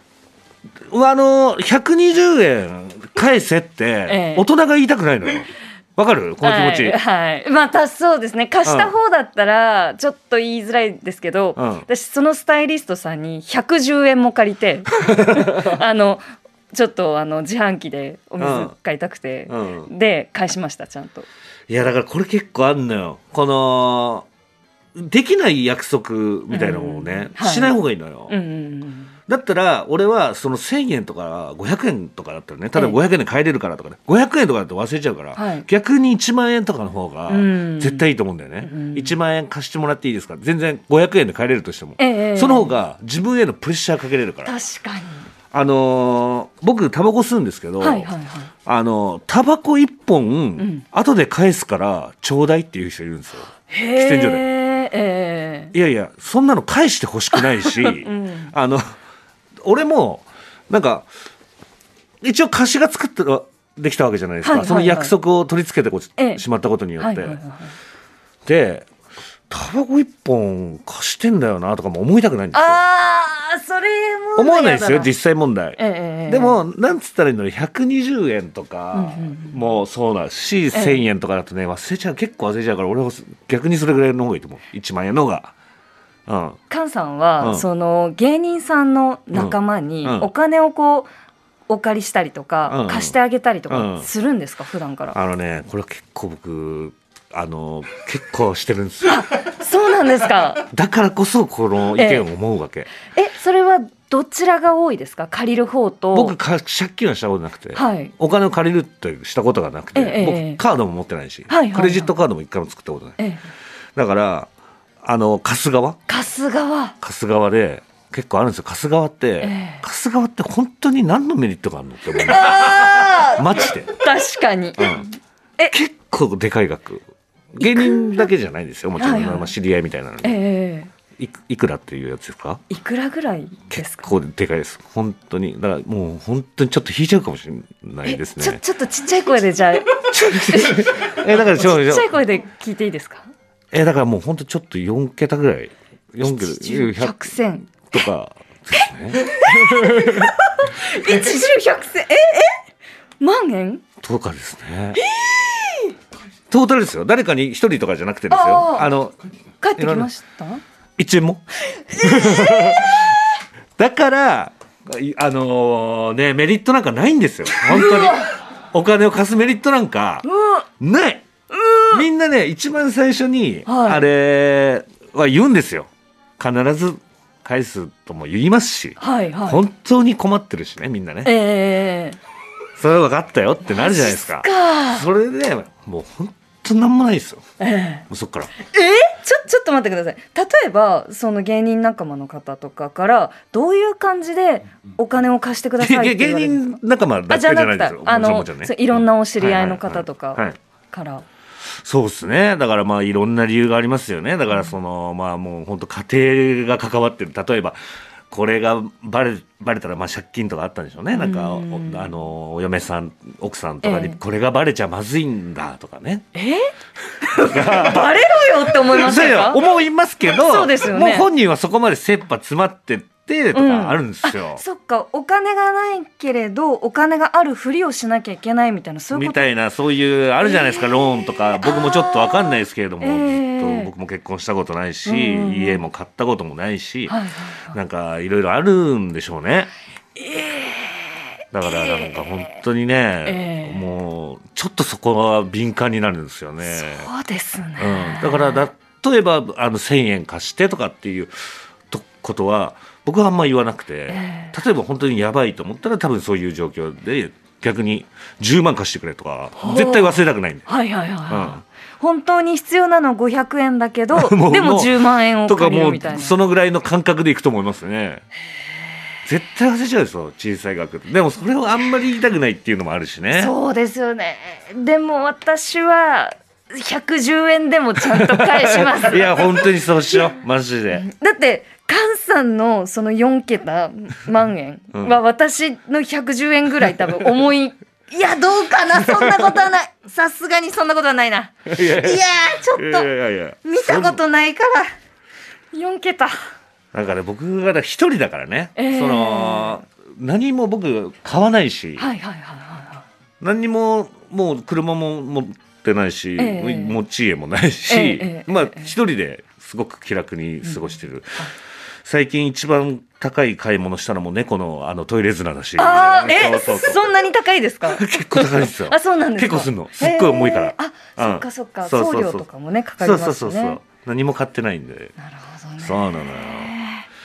あの120円返せってえ大人が言いたくないのよわかるこの気持ち、はい、はいまあたそうですね貸した方だったらちょっと言いづらいですけど、うん私そのスタイリストさんに110円も借り てあのちょっとあの自販機でお水買いたくて、うん、で返しましたちゃんといやだからこれ結構あんのよこのできない約束みたいなものをね、うんはいしない方がいいのよ、うんうんうんだったら俺はその1,000円とか500円とかだったらねただええ500円で買えれるからとかね500円とかだと忘れちゃうから、はい逆に1万円とかの方がうん絶対いいと思うんだよね、うん1万円貸してもらっていいですか全然500円で買えれるとしても、ええその方が自分へのプレッシャーかけれるから確かにあのー僕タバコ吸うんですけど、はいはいはいあのータバコ1本、ん後で返すからちょうだいっていう人いるんですよへ店所でええいやいやそんなの返してほしくない し、んあの俺もなんか一応貸しが作ってできたわけじゃないですか、はいはいその約束を取り付けてこうええしまったことにえよはっいて、はいはいでタバコ一本貸してんだよなとかも思いたくないんですよああそれも思わないですよ嫌だ実際問題、ええええでもなんつったらいいの120円とかうんうんもそうだし、え1,000円とかだとね忘れちゃう結構忘れちゃうから俺は逆にそれぐらいの方がいいと思う1万円の方がうん菅さんは、うんその芸人さんの仲間にうんうんお金をこうお借りしたりとうんか、うん貸してあげたりとうかんするんですか、普段からあのね、これは結構僕、あの、結構してる んですよ。そうなんです かだからこそ、この意見を思うわけ。えそれはどちらが多いですか借りる方と僕か、借金はしたことなくて、はいお金を借りるってしたことがなくて、ええええ僕、カードも持ってないし、はいはいはいクレジットカードも一回も作ったことない。ええだから、あの、貸す側貸す 側貸す側で、結構あるんですよ。貸す側って、ええ貸す側って本当に何のメリットがあるのって 思う。あマジで。ー確かに、うんえ結構でかい額。芸人だけじゃないですよ。もちろん、はいはいまあ、知り合いみたいなのに。ええいくいくらっていうやつですかいくらぐらいです結か構でかいです本当にだからもう本当にちょっと引いちゃうかもしれないですえちょねちょっとちっちゃい声でじゃあちっえだからちょちゃいちょ声で聞いていいですかえだからもう本当ちょっと4桁ぐらい4 1 0桁0千とかですね一十百千ええ万円とかですねトータルですよ誰かに1人とかじゃなくてですあよーあの帰ってきました1円もだからいあのーねメリットなんかないんですよ本当にお金を貸すメリットなんかうんないみんなね一番最初に、はいあれは言うんですよ必ず返すとも言いますし、はいはい。本当に困ってるしねみんなねええそれは分かったよってなるじゃないですかか。それでもう本当なんもないですよもええうそっからちょちょっと待ってください。例えばその芸人仲間の方とかからどういう感じでお金を貸してくださいって芸言われるんです人か。仲間だあけじじゃゃななくいでてすよあのもちろんもちろんねそういろんなお知り合いの方とはいはいかはいはいから。そうですね。だからまあいろんな理由がありますよね。だからその、まあもう本当家庭が関わってる。例えば、これがバレ、バレたらまあ借金とかあったんでしょうね。なんか、うおんあの、お嫁さん、奥さんとかえに、えこれがバレちゃまずいんだとかね。え？ バレろよって思いまそせうんいやか。思いますけど、そうですよねもう本人はそこまで切羽詰まってってとうんかあるんですよ。そっかお金がないけれどお金があるふりをしなきゃいけないみたいなそういうみこと。たいな、そういう、あるじゃないですか、ローンとか、僕もちょっとわかんないですけれどあも、ーずっえとえ僕も結婚したことないし、うんうんうん家も買ったこともないし、はいはいはいなんかいろいろあるんでしょうね。だからなんか本当にね、ええもうちょっとそこは敏感になるんですよね。そうですね。うん、だからだ例えばあの1,000円貸してとかっていうとことは僕はあんま言わなくて、え例えば本当にやばいと思ったら多分そういう状況で逆に10万貸してくれとかう絶対忘れたくないんで。はいはいはい、うはんい本当に必要なの500円だけどもうでももう10万円をとか借りもるみたいうなそのぐらいの感覚でいくと思いますね。絶対忘れちゃうですよ小さい額でもそれをあんまり言いたくないっていうのもあるしねそうですよねでも私は110円でもちゃんと返しますいや本当にそうしようマジでだって菅さんのその4桁万円は私の110円ぐらい多分重 い、いやどうかなそんなことはないさすがにそんなことはないないやーいやいやちょっといやいやいや見たことないから4桁だから僕が一人だからね、ええその何も僕買わないしはいはいはいは何にももう車も持ってないし、ええ持ち家もないし、ええまあ一人ですごく気楽に過ごしてる、最近一番高い買い物したのも猫のあのトイレ綱だしいああえそうそうそうそんなに高いですか結構高いんですよあそうなんですか結構すんのすっごい重いからえーうあそんっかそっかそうそう送そう料とかもねかかりそうますしそうねそうそう何も買ってないんでなるほどねそうなのよ